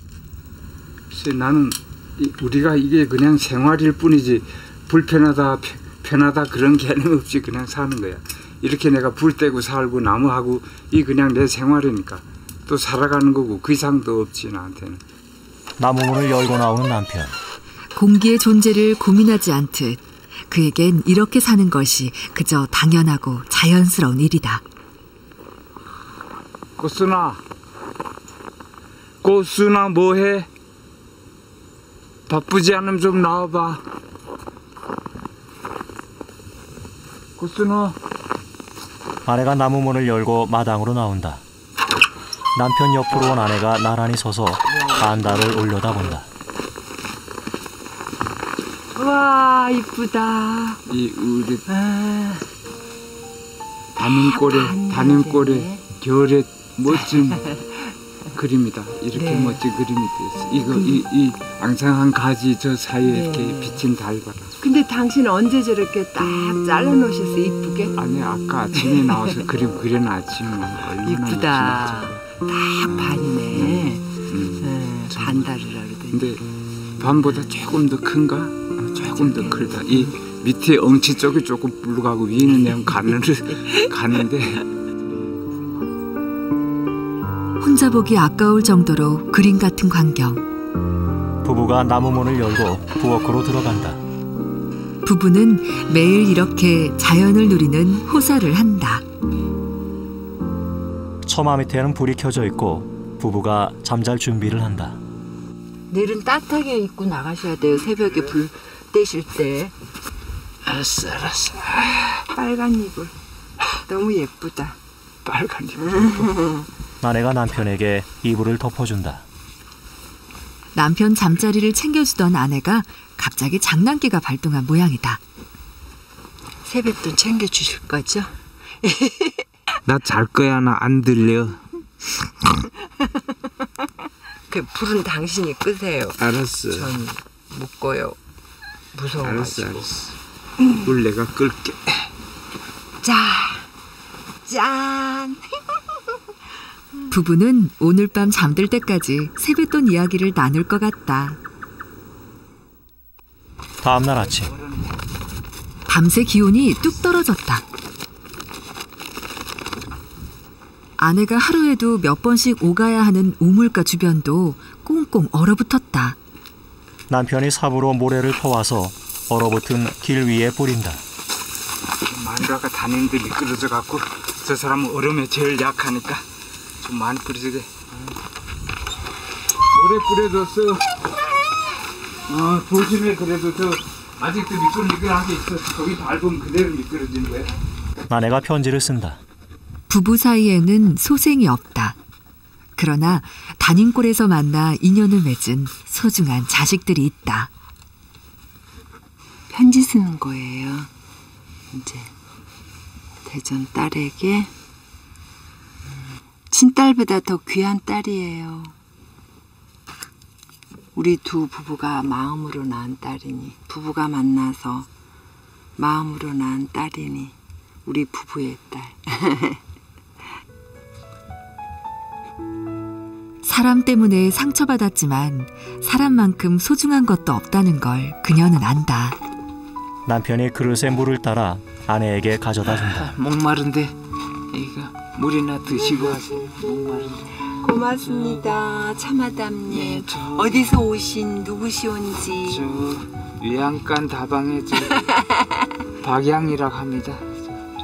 글쎄 나는 이- 우리가 이게 그냥 생활일 뿐이지 불편하다 편하다 그런 개념 없이 그냥 사는 거야. 이렇게 내가 불 떼고 살고 나무하고 이 그냥 내 생활이니까 또 살아가는 거고 그 이상도 없지 나한테는. 나무 문을 열고 나오는 남편. 공기의 존재를 고민하지 않듯 그에겐 이렇게 사는 것이 그저 당연하고 자연스러운 일이다. 꽃순아, 꽃순아 뭐해? 바쁘지 않으면 좀 나와봐. 꽃순아. 아내가 나무 문을 열고 마당으로 나온다. 남편 옆으로 온 아내가 나란히 서서 반달을 올려다본다. 와 이쁘다. 이 우리 아, 단음골에 봤네. 겨울에 멋진 그림이다. 이렇게 네. 멋진 그림이 됐어. 이거 이, 이 앙상한 가지 저 사이에 네. 이렇게 비친 달 봐라. 근데 당신 언제 저렇게 딱 잘라놓으셨어 이쁘게? 아니 아까 아침에 나와서 그림 그려놨지 뭐 이쁘다. 딱 반이네. 음. 네, 반달이라 그러더니. 근데 밤보다 조금 더 큰가? 어, 조금 더 크다. 이 밑에 엉치 쪽이 조금 불룩하고 위는 그냥 가는 가는데 혼자 보기 아까울 정도로 그림 같은 광경. 부부가 나무 문을 열고 부엌으로 들어간다. 부부는 매일 이렇게 자연을 누리는 호사를 한다. 처마 밑에는 불이 켜져 있고 부부가 잠잘 준비를 한다. 내일은 따뜻하게 입고 나가셔야 돼요. 새벽에 불 떼실 때. 알았어 알았어. 빨간 이불. 너무 예쁘다. 빨간 이 아내가 남편에게 이불을 덮어준다. 남편 잠자리를 챙겨주던 아내가 갑자기 장난기가 발동한 모양이다. 세뱃돈 챙겨주실 거죠? 나 잘 거야 나 안 들려. 그 불은 당신이 끄세요. 알았어. 전 못 꺼요. 알았어 무서워가지고. 알았어. 물 내가 끌게. 자, 짠. 부부는 오늘 밤 잠들 때까지 세뱃돈 이야기를 나눌 것 같다. 다음 날 아침 밤새 기온이 뚝 떨어졌다. 아내가 하루에도 몇 번씩 오가야 하는 우물가 주변도 꽁꽁 얼어붙었다. 남편이 삽으로 모래를 퍼와서 얼어붙은 길 위에 뿌린다. 마누라가 다니는데 미끄러져 갖고 저 사람은 얼음에 제일 약하니까 좀 많이 뿌리지게. 모래 뿌려줬어. 어 조심해 그래도 저 아직도 미끌미끌한 게 있어. 거기 밟으면 그대로 미끄러지는 거야. 아내가 편지를 쓴다. 부부 사이에는 소생이 없다. 그러나 단인골에서 만나 인연을 맺은 소중한 자식들이 있다. 편지 쓰는 거예요. 이제 대전 딸에게 음, 친딸보다 더 귀한 딸이에요. 우리 두 부부가 마음으로 낳은 딸이니 부부가 만나서 마음으로 낳은 딸이니 우리 부부의 딸. 사람 때문에 상처받았지만 사람만큼 소중한 것도 없다는 걸 그녀는 안다. 남편이 그릇에 물을 따라 아내에게 가져다 준다. 목마른데 이거 물이나 드시고 하세요. 목마른데. 고맙습니다, 차마담님. 저, 어디서 오신 누구시온지. 저 위안간 다방에 저 박양이라고 합니다.